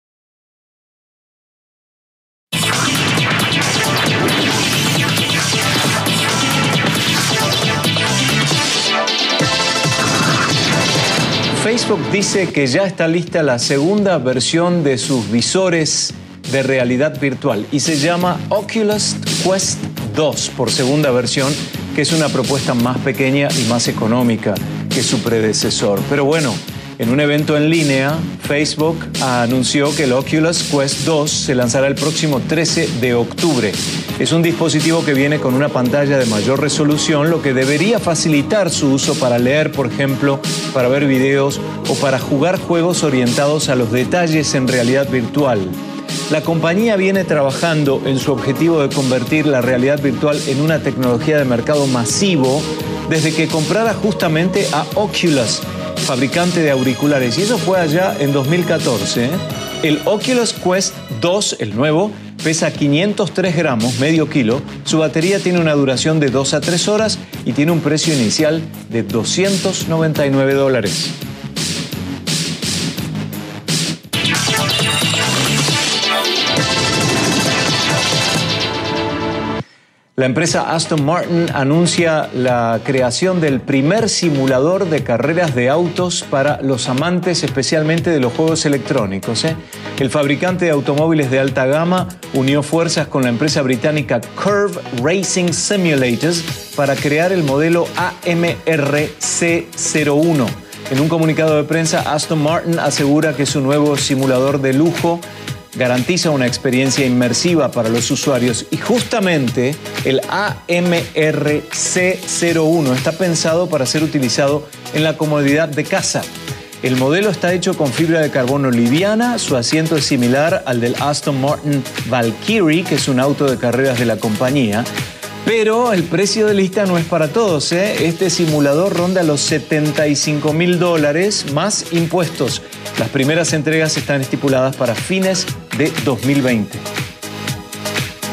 Facebook dice que ya está lista la segunda versión de sus visores de realidad virtual y se llama Oculus Quest 2 por segunda versión, que es una propuesta más pequeña y más económica que su predecesor. Pero bueno, En un evento en línea, Facebook anunció que el Oculus Quest 2 se lanzará el próximo 13 de octubre. Es un dispositivo que viene con una pantalla de mayor resolución, lo que debería facilitar su uso para leer, por ejemplo, para ver videos o para jugar juegos orientados a los detalles en realidad virtual. La compañía viene trabajando en su objetivo de convertir la realidad virtual en una tecnología de mercado masivo desde que comprara justamente a Oculus, fabricante de auriculares. Y eso fue allá en 2014. ¿eh? El Oculus Quest 2, el nuevo, pesa 503 gramos, medio kilo. Su batería tiene una duración de 2 a 3 horas y tiene un precio inicial de 299 dólares. La empresa Aston Martin anuncia la creación del primer simulador de carreras de autos para los amantes especialmente de los juegos electrónicos. ¿eh? El fabricante de automóviles de alta gama unió fuerzas con la empresa británica Curve Racing Simulators para crear el modelo AMR C01. En un comunicado de prensa, Aston Martin asegura que su nuevo simulador de lujo garantiza una experiencia inmersiva para los usuarios y justamente el AMRC01 está pensado para ser utilizado en la comodidad de casa. El modelo está hecho con fibra de carbono liviana, su asiento es similar al del Aston Martin Valkyrie, que es un auto de carreras de la compañía, pero el precio de lista no es para todos. ¿eh? Este simulador ronda los 75 mil dólares más impuestos. Las primeras entregas están estipuladas para fines de 2020.